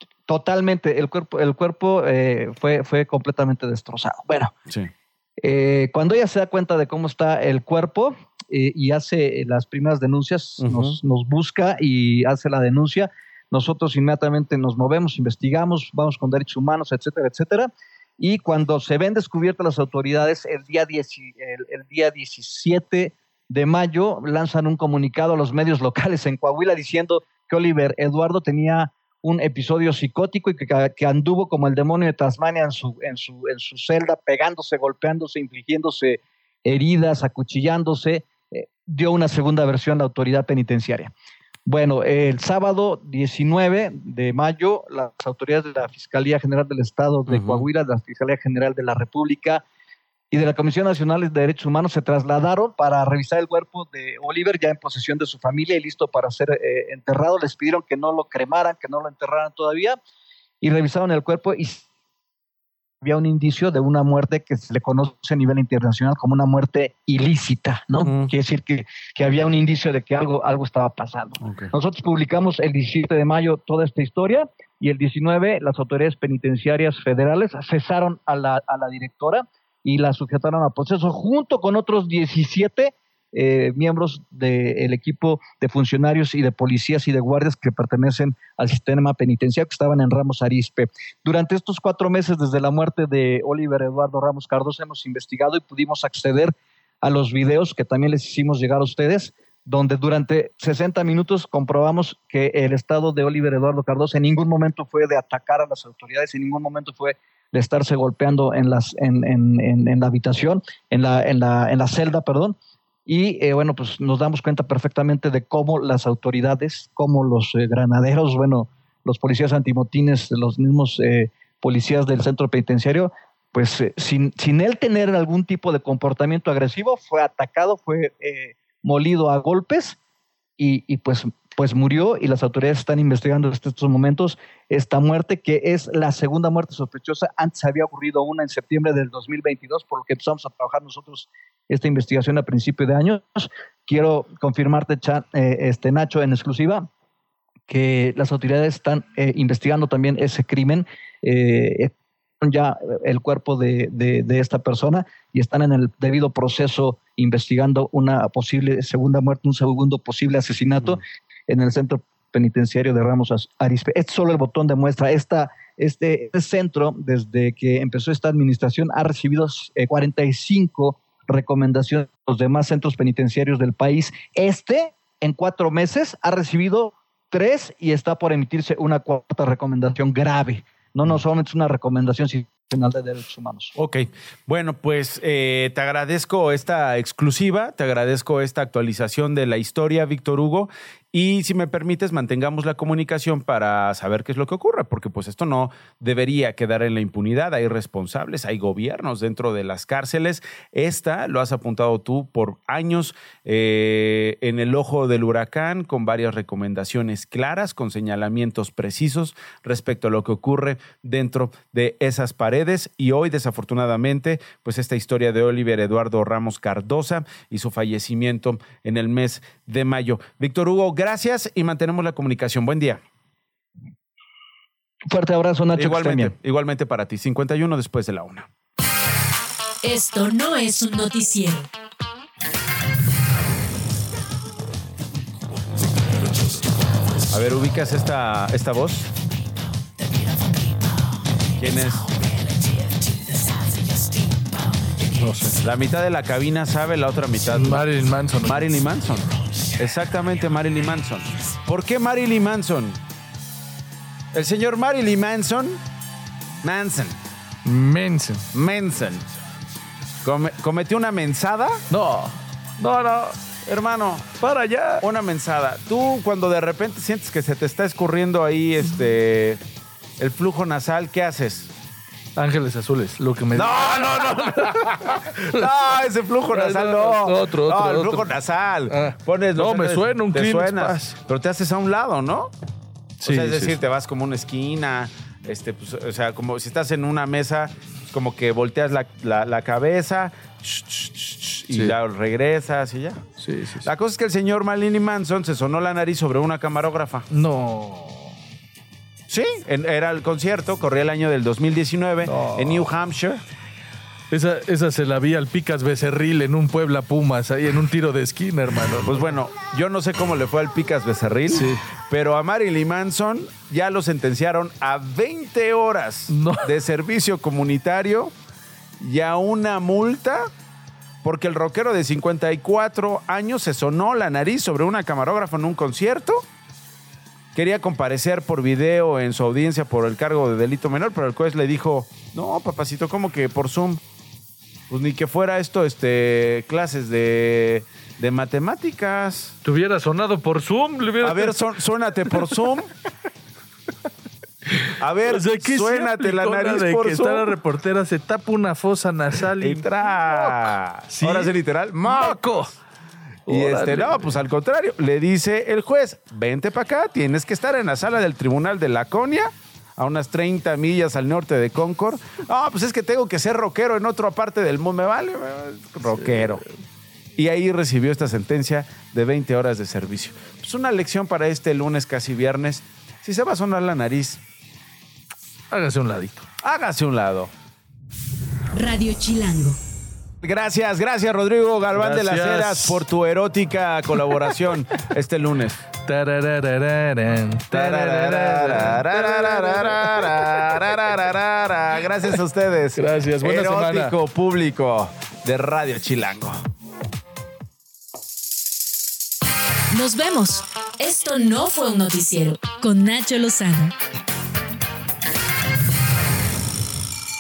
Totalmente, el cuerpo, el cuerpo eh, fue, fue completamente destrozado. Bueno, Sí. Eh, cuando ella se da cuenta de cómo está el cuerpo, eh, y hace las primeras denuncias, nos, nos busca y hace la denuncia. Nosotros inmediatamente nos movemos, investigamos, vamos con derechos humanos, etcétera, etcétera. Y cuando se ven descubiertas las autoridades, el día, 10 el, el día 17 de mayo lanzan un comunicado a los medios locales en Coahuila diciendo que Oliver Eduardo tenía un episodio psicótico y que, que, anduvo como el demonio de Tasmania en su, en, su, en su celda, pegándose, golpeándose, infligiéndose heridas, acuchillándose, eh, dio una segunda versión la autoridad penitenciaria. Bueno, el sábado 19 de mayo, las autoridades de la Fiscalía General del Estado de Coahuila, de la Fiscalía General de la República, y de la Comisión Nacional de Derechos Humanos se trasladaron para revisar el cuerpo de Oliver ya en posesión de su familia y listo para ser eh, enterrado. Les pidieron que no lo cremaran, que no lo enterraran todavía y revisaron el cuerpo y había un indicio de una muerte que se le conoce a nivel internacional como una muerte ilícita, ¿no? Quiere decir que, que, había un indicio de que algo, algo estaba pasando. Nosotros publicamos el 17 de mayo toda esta historia y el 19 las autoridades penitenciarias federales cesaron a la, a la directora y la sujetaron a proceso junto con otros 17 eh, miembros del equipo de funcionarios y de policías y de guardias que pertenecen al sistema penitenciario que estaban en Ramos Arispe. Durante estos cuatro meses desde la muerte de Oliver Eduardo Ramos Cardoso hemos investigado y pudimos acceder a los videos que también les hicimos llegar a ustedes, donde durante 60 minutos comprobamos que el estado de Oliver Eduardo Cardoso en ningún momento fue de atacar a las autoridades, en ningún momento fue de estarse golpeando en, las, en, en, en la habitación, en la, en, la, en la celda, perdón. Y eh, bueno, pues nos damos cuenta perfectamente de cómo las autoridades, como los eh, granaderos, bueno, los policías antimotines, los mismos eh, policías del centro penitenciario, pues sin, sin él tener algún tipo de comportamiento agresivo, fue atacado, fue molido a golpes y, y pues pues murió y las autoridades están investigando en estos momentos esta muerte, que es la segunda muerte sospechosa. Antes había ocurrido una en septiembre del 2022, por lo que empezamos a trabajar nosotros esta investigación a principio de años. Quiero confirmarte, eh, este Nacho, en exclusiva, que las autoridades están eh, investigando también ese crimen. Eh, ya el cuerpo de, de, esta persona y están en el debido proceso investigando una posible segunda muerte, un segundo posible asesinato en el centro penitenciario de Ramos Arispe. Es solo el botón de muestra. Esta, este, este, centro, desde que empezó esta administración, ha recibido 45 eh, recomendaciones de los demás centros penitenciarios del país. Este, en cuatro meses, ha recibido tres y está por emitirse una cuarta recomendación grave. No, no solamente es una recomendación, sino de Derechos Humanos. Ok, bueno, pues eh, te agradezco esta exclusiva, te agradezco esta actualización de la historia, Víctor Hugo, y si me permites, mantengamos la comunicación para saber qué es lo que ocurre, porque pues esto no debería quedar en la impunidad. Hay responsables, hay gobiernos dentro de las cárceles. Esta lo has apuntado tú por años eh, en el ojo del huracán, con varias recomendaciones claras, con señalamientos precisos respecto a lo que ocurre dentro de esas paredes. Y hoy, desafortunadamente, pues esta historia de Oliver Eduardo Ramos Cardosa y su fallecimiento en el mes de mayo. Víctor Hugo, gracias y mantenemos la comunicación. Buen día. Fuerte abrazo, Nacho. Igualmente, igualmente para ti. 51 después de la una. Esto no es un noticiero. A ver, ubicas esta, esta voz. ¿Quién es? No sé. La mitad de la cabina sabe, la otra mitad. Marilyn Manson. Marilyn Manson. Exactamente, Marilyn Manson. ¿Por qué Marilyn Manson? El señor Marilyn Manson. Manson. Manson. Manson. ¿Cometió una mensada? No. No, no. Hermano, para allá. Una mensada. Tú cuando de repente sientes que se te está escurriendo ahí este el flujo nasal, ¿qué haces? Ángeles Azules, lo que me No, no, no. no, ese flujo nasal no. Otro, otro. No, el otro. flujo nasal. Ah. Pones los No, me suena un te suenas. Pero te haces a un lado, ¿no? Sí, o sea, es decir, sí. te vas como una esquina, este, pues, o sea, como si estás en una mesa, como que volteas la, la- la cabeza sh, sh, sh, sh, y Sí. ya regresas y ya. Sí, sí, sí. La cosa es que el señor Marilyn Manson se sonó la nariz sobre una camarógrafa. No. Sí, en- era el concierto, corría el año del 2019 No. en New Hampshire. Esa, esa se la vi al Picas Becerril en un Puebla Pumas, ahí en un tiro de esquina, hermano. Pues bueno, yo no sé cómo le fue al Picas Becerril, pero a Marilyn Manson ya lo sentenciaron a 20 horas de servicio comunitario y a una multa porque el rockero de 54 años se sonó la nariz sobre una camarógrafa en un concierto. Quería comparecer por video en su audiencia por el cargo de delito menor, pero el juez le dijo, no, papacito, ¿cómo que por Zoom? Pues ni que fuera esto, este, clases de, de matemáticas. Te hubiera sonado por Zoom. Le hubiera- A ver, son- suénate por Zoom. A ver, O sea, ¿qué suénate la nariz de por que está la reportera, se tapa una fosa nasal y... Tra. Sí. Ahora sí, literal. ¡Moco! Y este, no, pues al contrario, le dice el juez, vente para acá, tienes que estar en la sala del tribunal de Laconia, a unas 30 millas al norte de Concord. No, pues es que tengo que ser rockero en otra parte del mundo, me vale, rockero. Y ahí recibió esta sentencia de 20 horas de servicio. Pues una lección para este lunes, casi viernes. Si se va a sonar la nariz, hágase un ladito. Hágase un lado. Radio Chilango. Gracias, gracias Rodrigo Galván de las Gracias. Heras por tu erótica colaboración este lunes. Gracias a ustedes. Gracias, buena Erótico público de Radio Chilango. Nos vemos. Esto no fue un noticiero con Nacho Lozano.